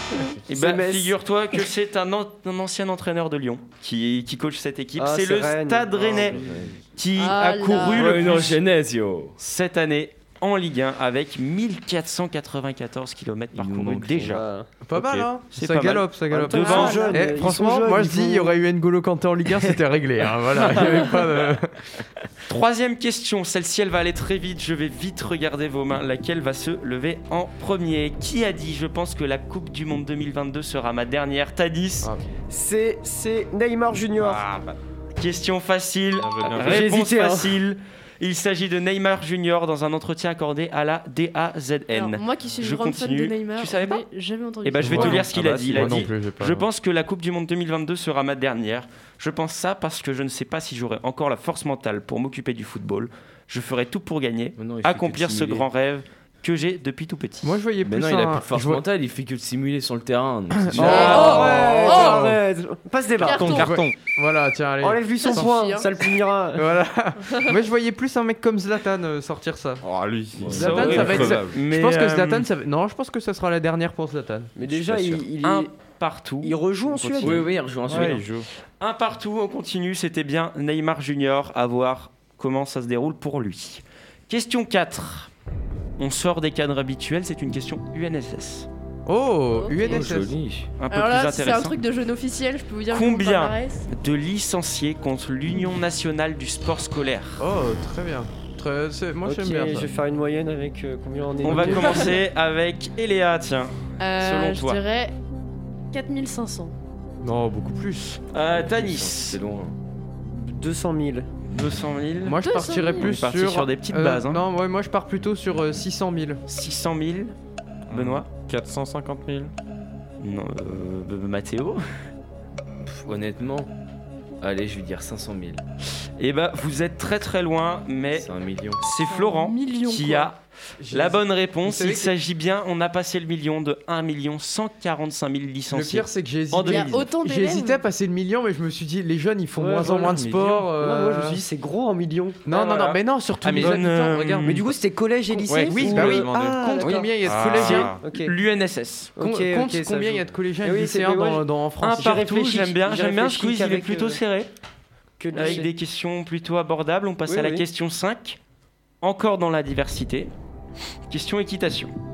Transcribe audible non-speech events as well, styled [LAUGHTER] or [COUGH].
Et ben, Metz. figure-toi que c'est un, an- un ancien entraîneur de Lyon qui, qui coach cette équipe. Ah, c'est c'est le Rennes. Stade Ah, Rennais qui Ah a là. couru le Bruno plus Genesio. cette année en Ligue 1 avec 1494 km parcourus déjà. Pas mal, Ok. hein C'est Ça pas mal. galope, ça galope. Devant, Eh, franchement, moi je dis, il y aurait eu N'Golo Kanté en Ligue 1, c'était réglé. hein, voilà, il y avait pas de. Troisième question, celle-ci elle va aller très vite, je vais vite regarder vos mains, laquelle va se lever en premier Qui a dit je pense que la Coupe du Monde 2022 sera ma dernière Tadis C'est c'est Neymar Junior. Ah, Oh, Question facile, bien joué. J'ai réponse hésité, hein. facile. Il s'agit de Neymar Junior dans un entretien accordé à la DAZN. Alors, moi qui suis une je grande fan de continue. Neymar, Tu savais pas j'ai jamais entendu. Eh ben, je vais Ouais. te lire ce qu'il Ah a bah, dit. si, Il a moi non dit plus, j'ai pas- Je pense que la Coupe du Monde 2022 sera ma dernière. Je pense ça parce que je ne sais pas si j'aurai encore la force mentale pour m'occuper du football. Je ferai tout pour gagner, non, il fait que accomplir de ce simuler. grand rêve que j'ai depuis tout petit. Moi je voyais Mais plus. non, il a hein. un- plus de force je vois- mentale, il fait que de simuler sur le terrain. donc [COUGHS] c'est Oh, sûr. Arrête, arrête. Oh. Passe des barres. Carton, carton. Voilà, tiens, allez. Enlève-lui son Ça point, suffit, hein. ça le punira. [LAUGHS] Voilà. Moi, je voyais plus un mec comme Zlatan euh, sortir ça. Oh, lui. Zlatan, ça va être. ça- Je Mais, pense que euh, Zlatan, ça va- non, je pense que ça sera la dernière pour Zlatan. Mais déjà, il, il est- Un partout. il rejoue en Suède. Oui, oui, il rejoue en Suède. Un partout, on continue. C'était bien Neymar Junior. À voir comment ça se déroule pour lui. Question 4. On sort des cadres habituels, c'est une question UNSS. Oh, Oh, UNSS. joli. Un peu Alors plus là, c'est un intéressant. truc de jeune officiel, je peux vous dire. que mon Combien palmarès- de licenciés contre l'Union nationale du sport scolaire Oh, très bien. Très- c'est- moi Ok, j'aime bien. je vais faire une moyenne avec euh, combien on est. On va commencer avec Eléa, tiens. Euh, selon je toi. dirais 4500. Non, beaucoup plus. Euh, Tanis. C'est long. 200 000. 200 000. Moi je 200 000. partirais On plus est parti sur... sur des petites euh, bases, hein. Non, ouais, moi je pars plutôt sur euh, 600 000. 600 000 Benoît Hmm. 450 000 Non, euh, B- B- Mathéo Pff, Honnêtement, allez, je vais dire 500 000. Eh bah, vous êtes très très loin, mais c'est Florent million, qui quoi. a J'ai- la bonne réponse. Vous savez Il que- s'agit bien, on a passé le million de 1 145 000 licenciés. Le pire, c'est que j'ai hésité. en 2019. J'ai hésité à passer le million, mais je me suis dit, les jeunes, ils font Ouais, moins en voilà, moins de million. sport. euh, Non, moi, je me suis dit, c'est gros en millions. Non, Ah, non, non, voilà. mais non, surtout Ah, mais les jeunes. euh, regarde. mais du coup, c'était collège et lycée Ouais, oui, ou, bah oui. euh, Demandez. Ah, Compte d'accord. combien il y a de Ah. collégiens. Ok. L'UNSS. Com- Ok, compte ok, ça combien il y a joue. de collégiens et Eh de oui, c'est- lycéens mais ouais, dans, dans- en France. Un J'ai partout, réfléchi- j'aime bien. j'ai J'aime bien ce réfléchi quiz, il est qu'avec, plutôt euh, serré. que de Avec lycée. des questions plutôt abordables, on passe Oui, à la oui. question 5. Encore dans la diversité. Question équitation.